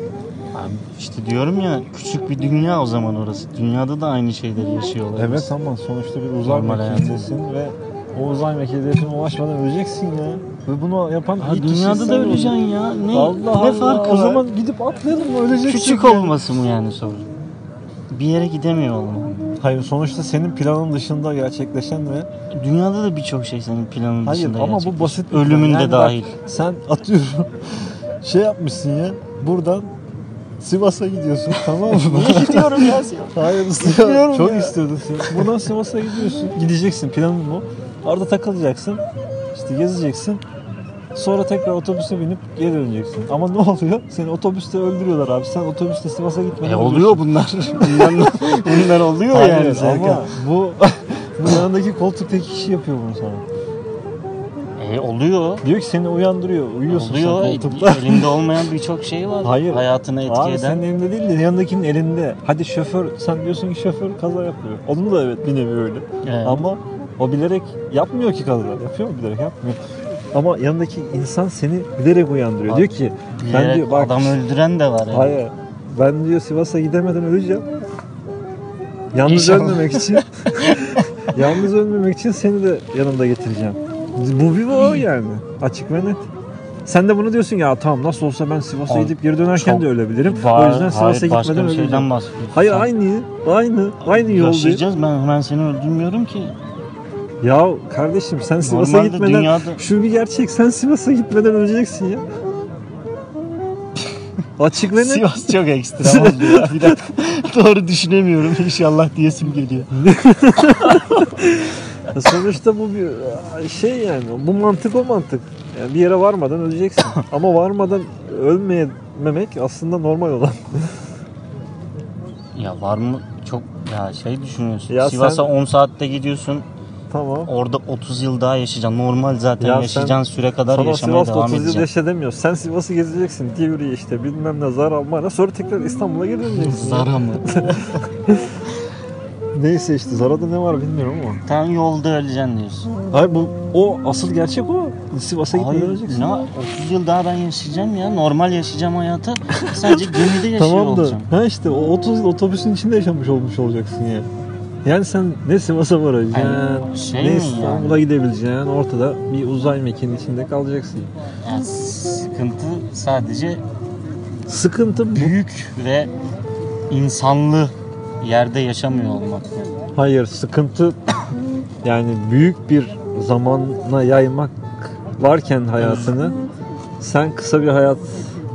Abi işte diyorum ya küçük bir dünya o zaman orası. Dünyada da aynı şeyleri yaşıyorlar. evet ama sonuçta bir uzay Normal hayatım. mekiğindesin ve o uzay mekiğine ulaşmadan öleceksin ya. Ve bunu yapan Ha, ilk kişi dünyada sen da oldun. öleceksin ya. Ne, Allah ne Allah. farkı O var? zaman gidip atlayalım öleceksin. küçük ya. olması mı yani sorun? Bir yere gidemiyor olman. Hayır sonuçta senin planın dışında gerçekleşen ve Dünyada da birçok şey senin planın Hayır dışında ama gerçek. bu basit bir Ölümün plan. de bak, dahil. sen atıyorum şey yapmışsın ya buradan Sivas'a gidiyorsun tamam mı? Niye gidiyorum ya? Hayır istiyorum. Gidiyorum Çok ya. istiyordun sen. Buradan Sivas'a gidiyorsun. Gideceksin planın bu. Orada takılacaksın. işte gezeceksin. Sonra tekrar otobüse binip geri döneceksin. Ama ne oluyor? Seni otobüste öldürüyorlar abi. Sen otobüste Sivas'a gitmeden E ölüyorsun. oluyor bunlar. bunlar, bunlar oluyor Hayır, yani. ama Serkan. bu, bu yanındaki koltuktaki kişi yapıyor bunu sana. E oluyor. Diyor ki seni uyandırıyor. Uyuyorsun Oluyor. sen koltukta. Elinde olmayan birçok şey var. Hayır. Hayatını etki Abi eden. senin elinde değil de yanındakinin elinde. Hadi şoför, sen diyorsun ki şoför kaza yapıyor. Onun da evet bir nevi öyle. Evet. Ama o bilerek yapmıyor ki kaza. Yapıyor mu bilerek? Yapmıyor. Ama yanındaki insan seni bilerek uyandırıyor. Abi, diyor ki ben Bilerek diyor bak adam öldüren de var. Yani. hayır ben diyor Sivas'a gidemeden öleceğim. Yalnız İnşallah. ölmemek için yalnız ölmemek için seni de yanımda getireceğim. Bu bir o yani. Açık ve net. Sen de bunu diyorsun ya tamam nasıl olsa ben Sivas'a Abi, gidip geri dönerken çok de ölebilirim. Var, o yüzden hayır, Sivas'a başka gitmeden bir öleceğim. şeyden bahsediyorum. Hayır Sen- aynı aynı aynı yol değil. Yaşayacağız ben hemen seni öldürmüyorum ki. Ya kardeşim sen Sivas'a Normalde gitmeden dünyada- şu bir gerçek sen Sivas'a gitmeden öleceksin ya. Açık ve net. Sivas çok ekstrem oldu ya. Bir dakika. Doğru düşünemiyorum inşallah diyesim geliyor. Sonuçta bu bir şey yani bu mantık o mantık. Yani bir yere varmadan öleceksin. Ama varmadan ölmemek aslında normal olan. Ya var mı çok ya şey düşünüyorsun. Ya Sivas'a sen- 10 saatte gidiyorsun. tamam. Orada 30 yıl daha yaşayacaksın. Normal zaten Ya sen- yaşayacağın süre kadar Sana yaşamaya Sivas'ta devam 30 yıl edeceksin. yaşa demiyor. Sen Sivas'ı gezeceksin. Divriği işte bilmem ne Zara Mara. Sonra tekrar İstanbul'a geri döneceksin. Zara mı? Neyse işte Zara'da ne var bilmiyorum ama. Tam yolda öleceksin diyorsun. Hayır bu o asıl gerçek o. Sivas'a gitmeden Hayır, öleceksin. ne, 30 yıl daha ben yaşayacağım ya. Normal yaşayacağım hayatı. Sadece gemide yaşıyor Tamam Şey da olacağım. ha işte o 30 yıl otobüsün içinde yaşamış olmuş olacaksın ya. Yani sen ne Sivas'a varacaksın, Yani şey ne mi İstanbul'a gidebileceksin, ortada bir uzay mekiğinin içinde kalacaksın. Yani sıkıntı sadece Sıkıntı bu. büyük ve insanlı yerde yaşamıyor olmak. Hayır, sıkıntı yani büyük bir zamana yaymak varken hayatını sen kısa bir hayat